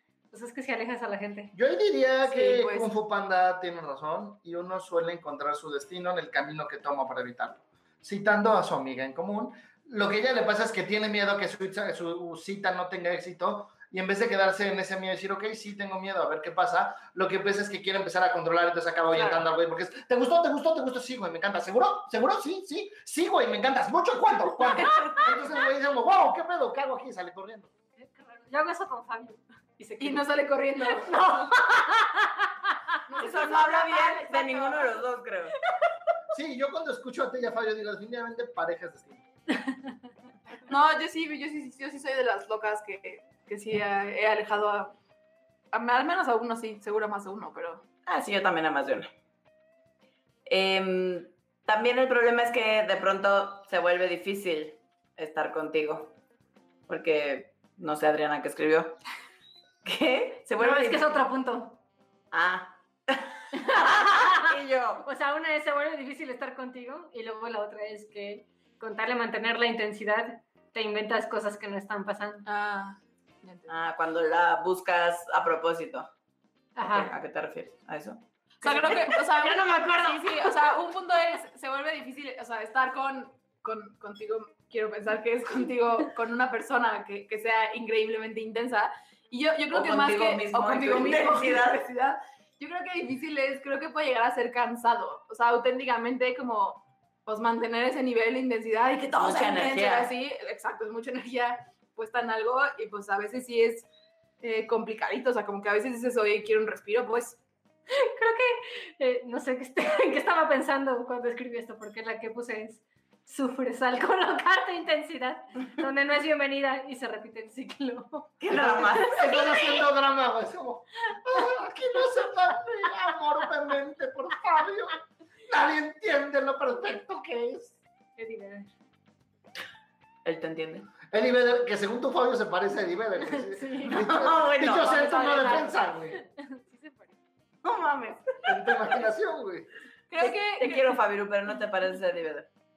pues es que si alejas a la gente. Yo ahí diría Sí, que pues. Kung Fu Panda tiene razón y uno suele encontrar su destino en el camino que toma para evitarlo. Citando a su amiga en común, lo que a ella le pasa es que tiene miedo que su, cha- su cita no tenga éxito y en vez de quedarse en ese miedo y decir, ok, sí, tengo miedo, a ver qué pasa, lo que pasa es que quiere empezar a controlar, entonces acaba orientando al güey porque es, ¿te gustó? ¿Te gustó? ¿Te gustó? Sí, güey, me encanta. ¿Seguro? ¿Seguro? Sí, sí. Sí, güey, me encantas. ¿Mucho? ¿Cuánto? ¿Cuánto? Entonces el güey dice, wow, ¿qué pedo? ¿Qué hago aquí? Sale corriendo. Yo hago eso con Fabio. Y se Y quita. no sale corriendo. Eso no habla bien de ninguno de los dos, creo. Sí, yo cuando escucho a Tella Fabio digo, definitivamente parejas destino. No, yo sí, yo sí, yo sí soy de las locas que, que sí eh, he alejado a, a- Al menos a uno sí, seguro más de uno, pero... Ah, sí, yo también amazono. Em, también el problema es que de pronto se vuelve difícil estar contigo. Porque no sé, Adriana, que escribió. ¿Qué? Se Bueno, vuelve es que es difícil. otro punto. Ah. y yo. O sea, una es se vuelve difícil estar contigo y luego la otra es que contarle mantener la intensidad te inventas cosas que no están pasando. Ah, ya entendí. Ah, cuando la buscas a propósito. Ajá. ¿A qué te refieres? ¿A eso? O sea, creo que, o sea, Ya no me acuerdo. Sí, sí, o sea, un punto es, se vuelve difícil, o sea, estar con, con- contigo, quiero pensar que es contigo, con una persona que, que sea increíblemente intensa. Y yo, yo creo O que más contigo que, mismo o en contigo tu mismo, en tu intensidad. intensidad, yo creo que difícil es, creo que puede llegar a ser cansado, o sea, auténticamente como, pues mantener ese nivel de intensidad y que todo Mucha sea intenso y energía. así, exacto, es mucha energía puesta en algo y pues a veces sí es eh, complicadito, o sea, como que a veces dices, oye, quiero un respiro, pues Eh, no sé qué, est- en qué estaba pensando cuando escribí esto, porque la que puse es sufres al colocar tu intensidad, donde no es bienvenida y se repite el ciclo. Qué drama. Están haciendo drama, güey. Es como, "Ah, aquí no se planea amorosamente por Fabio. Nadie entiende lo perfecto que es. Qué divertido. Él te entiende. Eddie Vedder, que según tu Fabio se parece a Eddie Vedder. Sí. No, Y bueno, yo vamos siento a una dejar. defensa, güey. Sí se parece. No mames. En tu imaginación, güey. creo Te- que... Te quiero, Fabiru, pero no te pareces a Eddie Vedder.